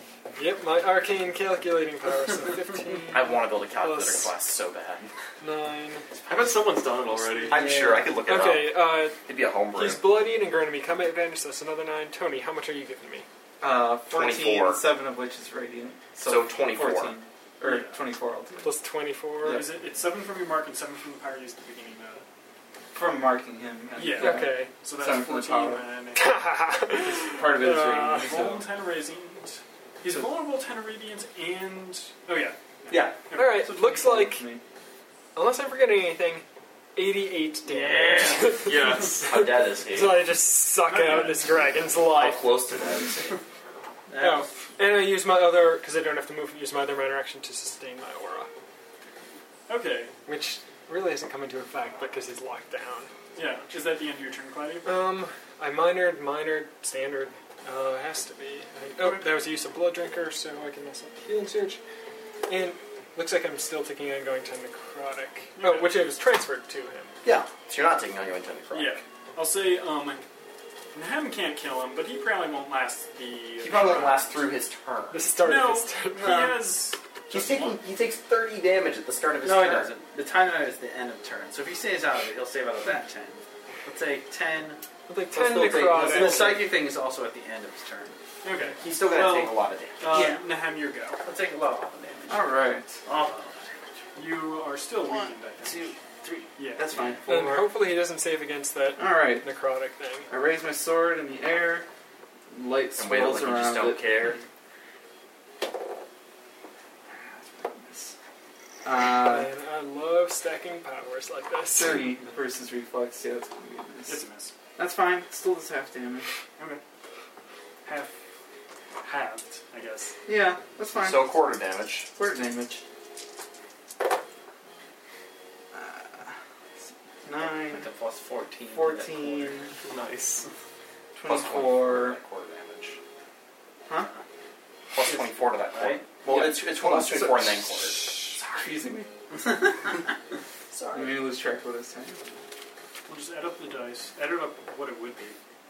Yep, my arcane calculating power. So fifteen, I want to build a calculator Plus- class so bad. nine. I bet someone's done it already. I'm sure I could look it up. Okay, uh, It'd be a homebrew. he's bloodied and going to be combat advantage. So that's another nine. Tony, how much are you giving me? Uh, 14, 24. 7 of which is radiant. So 24. 14, or Yeah. 24 altogether. Plus twenty-four. Yeah. Is it, it's 7 from your mark and 7 from the power used at the beginning of it. From marking him. and- Yeah. Okay. So that's Seven from the 14 power. and it's Part of it is Uh, radiant. vulnerable So. 10 radiant. He's So- vulnerable 10 radiant and... Oh yeah. Yeah. All right, So looks 24. like unless I'm forgetting anything, 88 damage. Yes. How dead is he? so I just suck out this dragon's How life. close to that is he? Oh, and I use my other because I don't have to move. Use my other minor action to sustain my aura, Okay. which really hasn't come into effect because he's locked down. Yeah. Is that the end of your turn, Cloudy? Um, I minored, minored, standard. Uh, has to be. I, oh, that was the use of blood drinker, so I can mess up healing surge. And looks like I'm still taking ongoing to necrotic. Oh, which I was transferred to him. Yeah. So you're not taking on your intended frog. Yeah. I'll say, um... Naham can't kill him, but he probably won't last the... He probably won't last through his turn. The start No, of his turn. he has... He's taking. He takes 30 damage at the start of his No, turn. it doesn't. The time out is the end of turn. So if he stays out of it, he'll save out of that ten. He'll take ten. Like He'll ten still take- and the necrotic. psychic thing is also at the end of his turn. Okay. He's still gonna Well- take a lot of damage. Uh, Yeah. Naham, you go. He'll take a lot of damage. Alright. Oh, You are still One, weakened, I think. two, three. Yeah. That's fine. And Four. hopefully he doesn't save against that Alright. necrotic thing. I raise my sword in the air. Light And wait, like swirls you just around don't it. care. Uh, and I love stacking powers like this. 30 versus reflex. Yeah, that's gonna be a It's miss. a miss. That's fine. Still does half damage. Okay. Half. Halved, I guess. Yeah, that's fine. So quarter damage. Quarter damage. Uh, 9, Uh, With the plus fourteen. to that 14, quarter. nice. Plus one Twenty-four. that core damage. Huh? Plus 24 to that core. Right? Well, Yeah. it's, it's 1 plus 24 and then quarter. Sorry. Excuse me. I Sorry. may lose track of this time. We'll just add up the dice. Add it up what it would be.